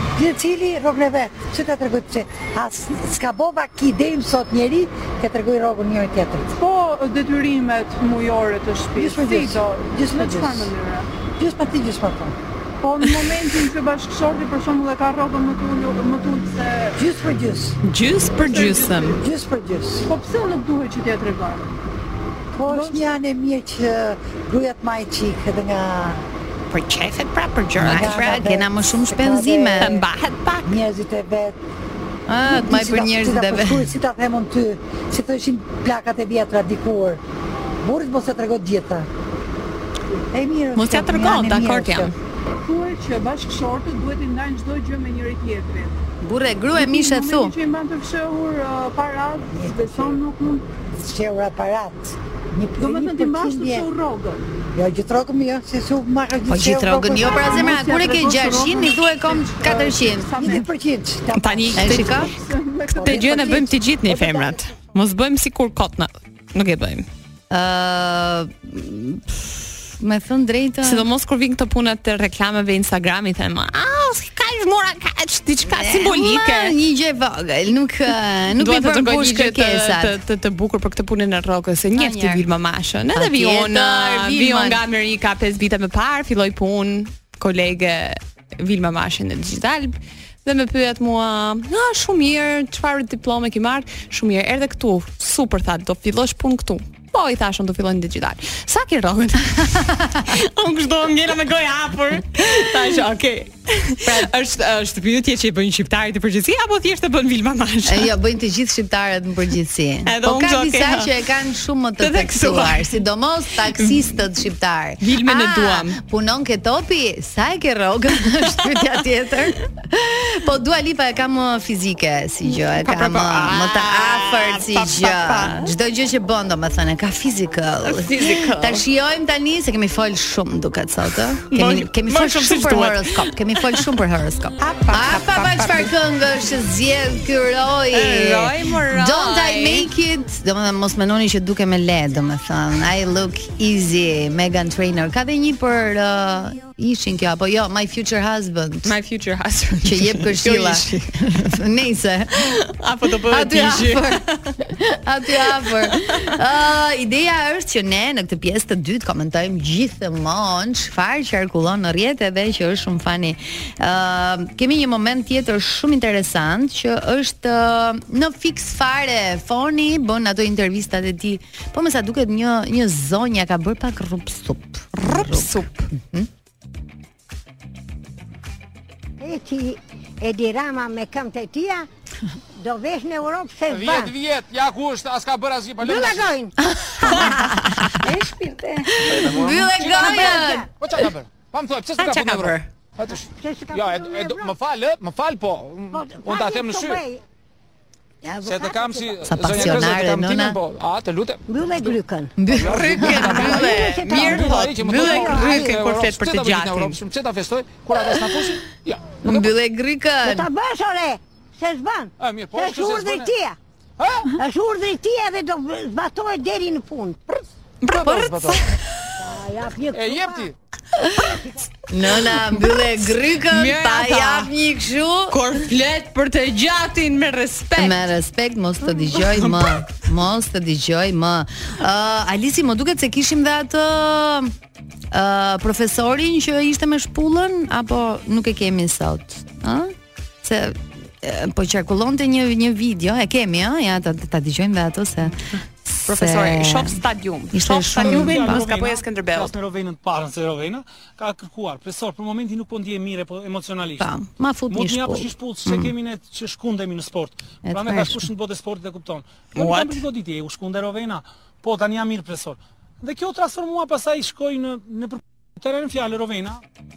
Dhe cili rrogën e vetë, që të tregoj pse? As s'ka bova ki idejm sot njeri, të tregoj rrogën njëri tjetrit. Po detyrimet mujore të shtëpisë. Gjithmonë gjys. Si do? Gjithmonë Në çfarë gjys. mënyre? Gjithmonë ti gjithmonë po. Po në momentin që bashkëshorti për shembull e ka rrogën më tul më tul se gjys për gjys. Gjys për gjysëm. Gjys për gjys. Po pse nuk duhet që t'ia tregoj? Po është një anë e mirë që grujat ma i qikë edhe nga... Për qefet pra, për gjërat, pra, kena më shumë shpenzime. Të mbahet pak. Njerëzit e vetë. Ah, Nuk të maj di si për ta- njerëzit si ta e vetë. përshkruaj, Si ta them unë ty, si të ishin plakat e vjetra dikur. Burrit mos e tregon gjitha. E mirë. Mos ja tregon, dakord jam. Thuaj Që bashkëshortët duhet i ndajnë çdo gjë me njëri tjetrin. Burre, grua e mishe Në thu. momentin Që i mban të fshehur uh, parat, beson nuk mund fshehur aparat. Një Do më thënë ti mbash të përqindje. fshehur rrogën. Jo, gjithë rrogën jo, se su ma ka gjithë. Po gjithë rrogën jo, pra zemra, kur e ke 600, i thua e kom 400. 1%. Tani E shiko? Këtë gjë ne bëjmë të gjithë ne femrat. Mos bëjmë sikur kot na. Nuk e bëjmë. Ah. Ë, me thën drejtë. Sidomos kur vin këto punat të reklameve Instagramit them, "Ah, ka mora kaq diçka simbolike." Ma, Një gjë e vogël, nuk ë, nuk Dua i të tregoj përmbush një gjë të- kërkesat. Të, të, të bukur për këtë punën e rrokës, se njeh ti Njëherë. Vilma Mashën. Edhe Patjetër, vion, uh, vion Vilman. nga Amerika 5 vite më parë, filloi punë kolege Vilma Mashën në Digital dhe më pyet mua, "Ah, shumë mirë, çfarë diplome ke marrë?" Shumë mirë, erdhe këtu. Super tha, do fillosh punë këtu. Po i thashën do filloj në digital. Sa ke rrogën? Unë kështu ngela me gojë hapur. Tash, okay. Pra, është është pyetje që i bëjnë shqiptarit të përgjithësi apo thjesht e bën Vilma Masha? E, Jo, bëjnë të gjithë shqiptarët në përgjithësi. Edhe Po unë ka gjo, disa okay, ha. që e kanë shumë më të Të theksuar. theksuar, sidomos taksistët shqiptar. Vilmen e Ah, duam. Punon ke topi, sa e ke rrogën? Është pyetja tjetër. Po Dua Lipa e ka më fizike si gjë, e Pa, pa, ka më pa. më të afërt si Pa, pa, gjë. pa. Çdo gjë që bën, domethënë, ka physical. Physical. Ta shijojmë tani se kemi fol shumë duket sot, ë? Kemi Më- kemi më fol shumë shumë se për duhet. horoskop. Kemi fol shumë për horoskop. A pa pa çfarë këngë është zgjedh ky roj? Roj, mo, roj. Don't I make it? Domethënë mos mendoni që duke me le, domethënë. I look easy, Megan Trainor. Ka dhe një për uh, ishin kjo apo jo, My Future Husband. My Future Husband. Jo, Që jep këshilla. Kjo Nëse. Apo do bëhet Aty ishi. afër. Aty afër. Ë, ideja është që ne në këtë pjesë të dytë komentojmë gjithmonë çfarë qarkullon në rrjet edhe që është shumë fani. Ë, kemi një moment tjetër shumë interesant që është ë, në fiks fare foni bën ato intervistat e tij. Po më sa duket një një zonja ka bër pak rrup sup. Rrup sup. E ti e dirama me këmët e tia, do vesh në Europë se Vjet, zban. vjet, ja ku është, as ka bërë asgjë po pa Mbyll e lëndë. gojnë. E shpirte. Mbyll e gojën. Po çka ka bërë? Pa më thoj, pse s'ka Pa, çka punë ka Evropë? Atë është. Jo, e, e, do- më fal, ë, më fal po. Unë ta them në sy. Se të kam si Sa zonja Kreza, pasionare, të kam timin, nëna. Po, a të lutem. Mbyll e grykën. Mbyll grykën, mbyll e. Mirë thot, mbyll e grykën po, kur flet për të gjatin. Pse ta festoj kur ata s'na fusin? Jo. Mbyll e Do grikën. ta bësh ore, se zban. A, mirë, po, Se kështu është se urdhri zban e- tia. Ha? Është urdhri tia dhe do zbatohet deri në fund. Për. Jap një E jep ti. Nëna mbyll e grikën, Mirë ta ata. jap një kështu. Kur flet për të gjatin me respekt. Me respekt mos të dëgjoj më, mos të dëgjoj më. Ë Alisi, më duket se kishim dhe atë ë profesorin që ishte me shpullën apo nuk e kemi sot, ë? Se e, po qarkullonte një një video, e kemi ë, ja ta, ta dëgjojmë dhe ato se Profesor, se- shof stadium. Ishte Shof shumë- stadium Rovena, pas ka Rovena, poje Skënderbeut. Pas në Rovenën të parën se Rovena ka kërkuar. Profesor, për momentin nuk po ndjej mirë po emocionalisht. Pa, ma fut një Mund të shpull. japësh një shpull se Mm. kemi ne që shkundemi në sport. E Pra me të ka pashme. shkush në botë e sportit e kupton. What? Unë kam goditje, u shkunde Rovena. Po tani jam mirë profesor. Dhe kjo u transformua pasaj shkoi në në për- terren fjalë Rovena.